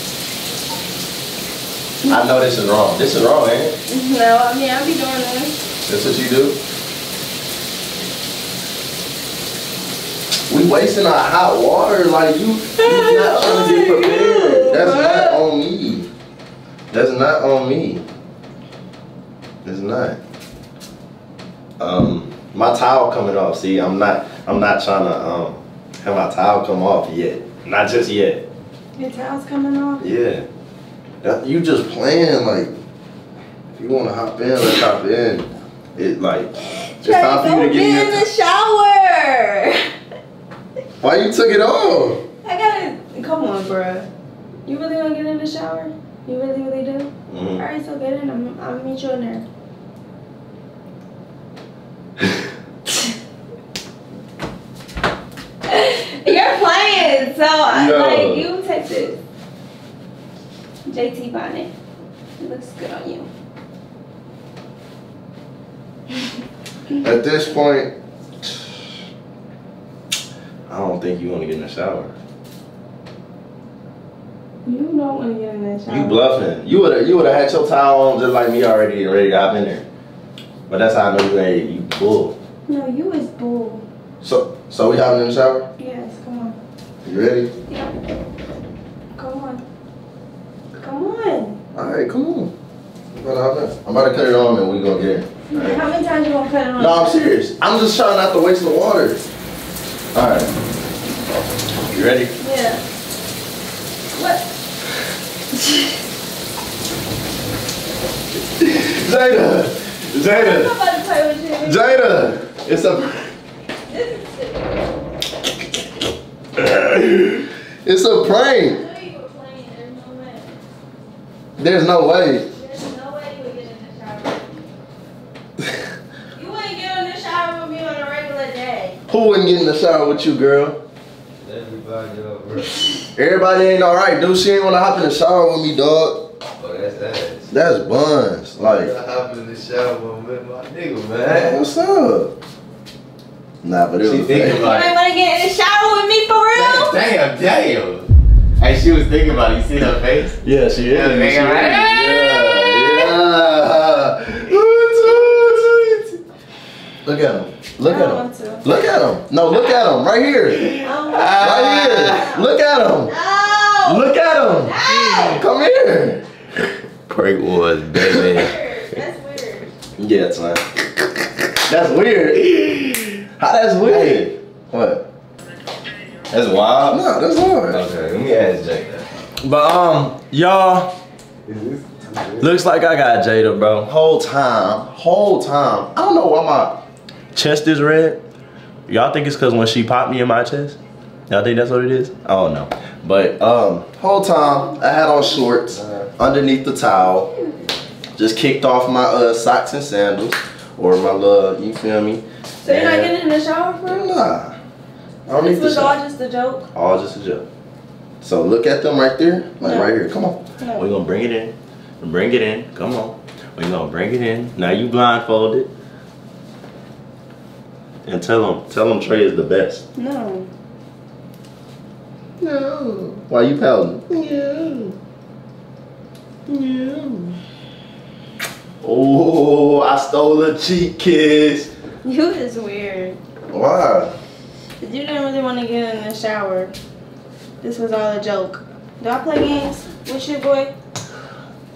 I know this is wrong. This is wrong, ain't it? No, I mean, I'll be doing this. That's what you do? We wasting our hot water like you you not trying to get prepared. That's not on me. That's not on me. It's not. Um my towel coming off. See, I'm not I'm not trying to um have my towel come off yet. Not just yet. Your towel's coming off? Yeah. That, you just playing like if you wanna hop in, let's hop in. It like it's time for you to get in in the shower. Why you took it off? I gotta, come on, bruh. You really wanna get in the shower? You really, really do? Mhm. Alright, so get in. I'm, I'll meet you in there. You're playing, so I, Yo. like you take this. JT bonnet. It looks good on you. At this point, I don't think you want to get in the shower. You don't want to get in that shower. You bluffing. You would have you would have had your towel on just like me already and ready to hop in there. But that's how I know you ain't you bull. No, you is bull. So so we hopping in the shower? Yes, come on. You ready? Yeah. Come on. Come on. All right, come on. I'm about to. I'm about to cut it on and we gonna get in. All right. How many times you gonna cut it on? No, I'm serious. I'm just trying not to waste the water. All right. You ready? Yeah. What? Jayda, Jayda, about to play with you. Jayda. It's a. This is It's a prank. I know you were playing. There's There's no way. no. There's no way you would get in the shower. You wouldn't get in the shower with me on a regular day. Who wouldn't get in the shower with you, girl? Everybody up, bro. Everybody ain't alright, dude. She ain't wanna hop in the shower with me, dog. Oh, that's ass. That's buns. Like, I hop in the shower with my nigga, man, man. what's up? Nah, but it She was thinking about. You about ain't it. wanna get in the shower with me for real? Damn, damn. Hey, she was thinking about it. You see her face? Yeah, she is. Yeah, She right? Yeah, yeah. Look at him. Look I at don't him. Look at him. No, look at him. Right here. I don't want Right here. Look at him. No! Look at him. No! Come here. Prank was, baby. That's weird. Yeah, son. That's weird. How that's weird? What? That's wild. No, that's hard. Okay, let me ask Jake that. But um, y'all, looks like I got Jayda, bro. Whole time, whole time. I don't know why my chest is red. Y'all think it's cause when she popped me in my chest? Y'all think that's what it is? I don't know. But um, whole time I had on shorts underneath the towel. Just kicked off my uh socks and sandals, or my love. you feel me? So you're not getting in the shower for real? Nah. I don't need This the was shower. all just a joke? All just a joke. So look at them right there, like No. right here. Come on. No. We're gonna bring it in. Bring it in. Come on. We're gonna bring it in. Now you blindfolded. And tell them, tell them Trey is the best. No. No. Why you pouting? No. No. Oh, I stole a cheek kiss. You is weird. Why? You didn't really want to get in the shower. This was all a joke. Do I play games with your boy?